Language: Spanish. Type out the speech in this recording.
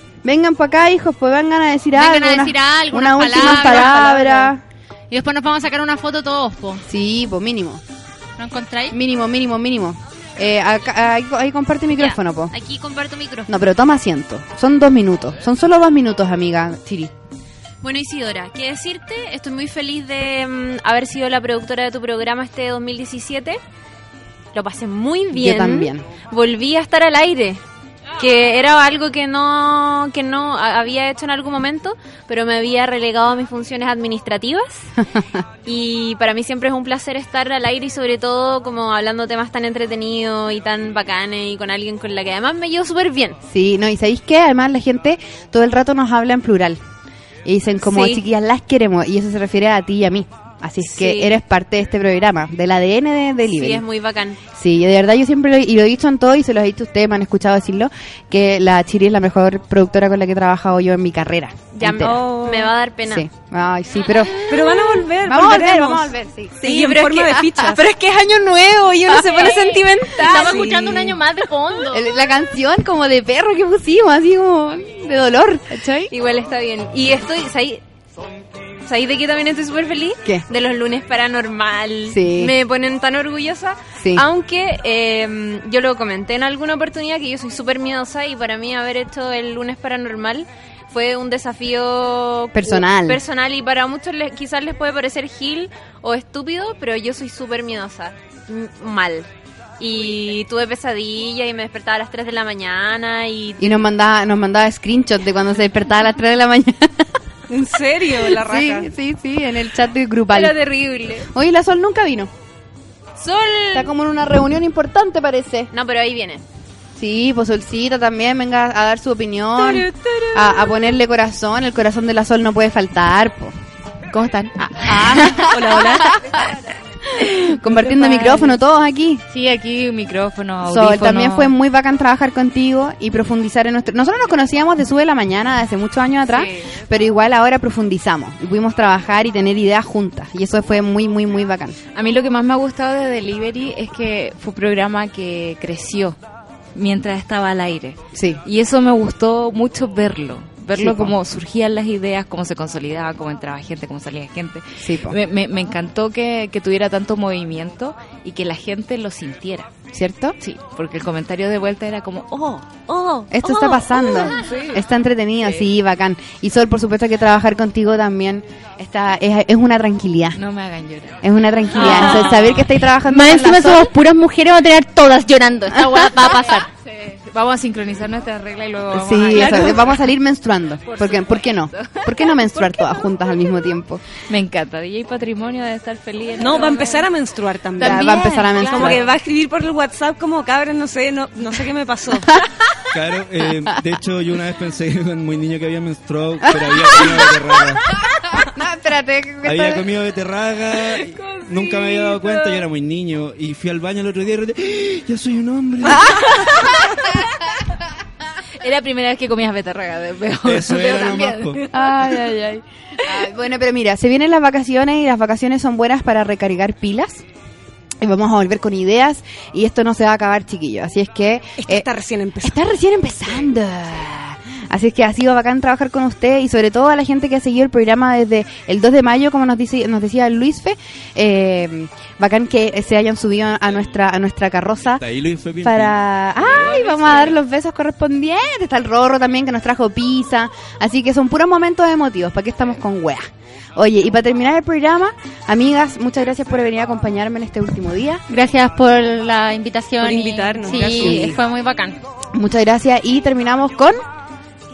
Vengan para acá, hijos, pues vengan a decir Vengan algo. a unas- decir algo, unas unas últimas palabras. palabras. Y después nos vamos a sacar una foto todos, po. Sí, po, mínimo. ¿No encontráis? Mínimo, mínimo, mínimo. Eh, acá- ahí, ahí comparte micrófono, po. Aquí comparto micrófono. No, pero toma asiento. Son dos minutos. Son solo dos minutos, amiga Chiri. Bueno, Isidora, ¿qué decirte? Estoy muy feliz de mm, haber sido la productora de tu programa este 2017. Lo pasé muy bien. Yo también. Volví a estar al aire, que era algo que no, que no a- había hecho en algún momento, pero me había relegado a mis funciones administrativas. y para mí siempre es un placer estar al aire y sobre todo como hablando temas tan entretenidos y tan bacanes y con alguien con la que además me llevo súper bien. Sí, no, y ¿sabéis qué? Además la gente todo el rato nos habla en plural. Y dicen como, Sí. chiquillas, las queremos. Y eso se refiere a ti y a mí. Así es que Sí. eres parte de este programa, del ADN de Delivery. Sí, es muy bacán. Sí, de verdad yo siempre lo, y lo he dicho en todo y se los he dicho a ustedes, me han escuchado decirlo, que la Chiri es la mejor productora con la que he trabajado yo en mi carrera. Ya oh, entera. me, me va a dar pena. Sí, ay, sí, pero... Pero van a volver. Vamos a volver, volveremos. vamos a volver, sí. Sí, en forma de fichas. pero es que es año nuevo y uno se pone Sí. sentimental. Estaba escuchando un año más de fondo. El- La canción como de perro que pusimos, así como de dolor, ¿cachai? Igual está bien. Y estoy, ¿sabéis sabéis de qué también estoy súper feliz? ¿Qué? De los lunes paranormal. Sí. Me ponen tan orgullosa. Sí. Aunque eh, yo lo comenté en alguna oportunidad que yo soy súper miedosa y para mí haber hecho el lunes paranormal fue un desafío Personal. personal y para muchos les- quizás les puede parecer gil o estúpido, pero yo soy súper miedosa. M- Mal. Y tuve pesadillas y me despertaba a las 3 de la mañana y Y nos mandaba, nos mandaba screenshot de cuando se despertaba a las 3 de la mañana. ¿En serio? La raja. Sí, sí, sí, en el chat de grupal. Era terrible. Oye, la Sol nunca vino. Sol. Está como en una reunión importante, parece. No, pero ahí viene. Sí, pues Solcita también venga a dar su opinión, a, a ponerle corazón. El corazón de la Sol no puede faltar. po. ¿Cómo están? Ah, Hola, hola. compartiendo Grupal. micrófono todos aquí. Sí, aquí micrófono, Sol, audífono. también fue muy bacán trabajar contigo y profundizar en nuestro... Nosotros nos conocíamos de Sube la Mañana hace muchos años atrás, pero igual ahora profundizamos y pudimos trabajar y tener ideas juntas. Y eso fue muy, muy, muy bacán. A mí lo que más me ha gustado de Delivery es que fue un programa que creció mientras estaba al aire. Sí. Y eso me gustó mucho verlo. Verlo Sí, po. cómo surgían las ideas, cómo se consolidaba, cómo entraba gente, cómo salía gente. Sí, po. Me, me- me encantó que, que tuviera tanto movimiento y que la gente lo sintiera. ¿Cierto? Sí, porque el comentario de vuelta era como, oh, Esto está pasando. Está entretenido, sí. bacán. Y Sol, por supuesto que trabajar contigo también está, es, es una tranquilidad. no me hagan llorar. Es una tranquilidad. Ah. Entonces, saber que estáis trabajando Más con encima la Sol- somos puras mujeres, vamos a tener todas llorando. Esta weá va a pasar. Vamos a sincronizar nuestra regla y luego vamos Sí, a... eso, vamos a salir menstruando. porque, ¿Por qué no? ¿Por qué no menstruar todas juntas al mismo tiempo? Me encanta, DJ Patrimonio debe estar feliz. este No, va a empezar a menstruar también. Ya, va a empezar a También, menstruar. Como que va a escribir por el WhatsApp como cabras, no sé, no, no sé qué me pasó. Claro, eh, de hecho yo una vez pensé con muy niño que había menstruado, pero había comido beterraga. No, espérate. Había comido beterraga, y nunca me había dado cuenta, yo era muy niño y fui al baño el otro día y de repente, ¡Ah! ya soy un hombre. Era la primera vez que comías beterraga, de veo. Eso veo era también. nomás, po. Ay, ay, ay. Ay, Bueno, pero mira, se vienen las vacaciones y las vacaciones son buenas para recargar pilas. Y vamos a volver con ideas y esto no se va a acabar, chiquillo. Así es que... está recién empezando. Está recién empezando. Así es que ha sido bacán trabajar con usted y sobre todo a la gente que ha seguido el programa desde el 2 de mayo, como nos dice, nos decía Luisfe. Eh, bacán que se hayan subido a nuestra a nuestra carroza Hasta ahí Luis fue bien. para ay vamos a dar los besos correspondientes está el rorro también que nos trajo pizza así que son puros momentos emotivos para qué estamos con wea oye y para terminar el programa amigas muchas gracias por venir a acompañarme en este último día Gracias por la invitación. Por y- invitarnos, Sí, gracias. fue muy bacán. muchas gracias y terminamos con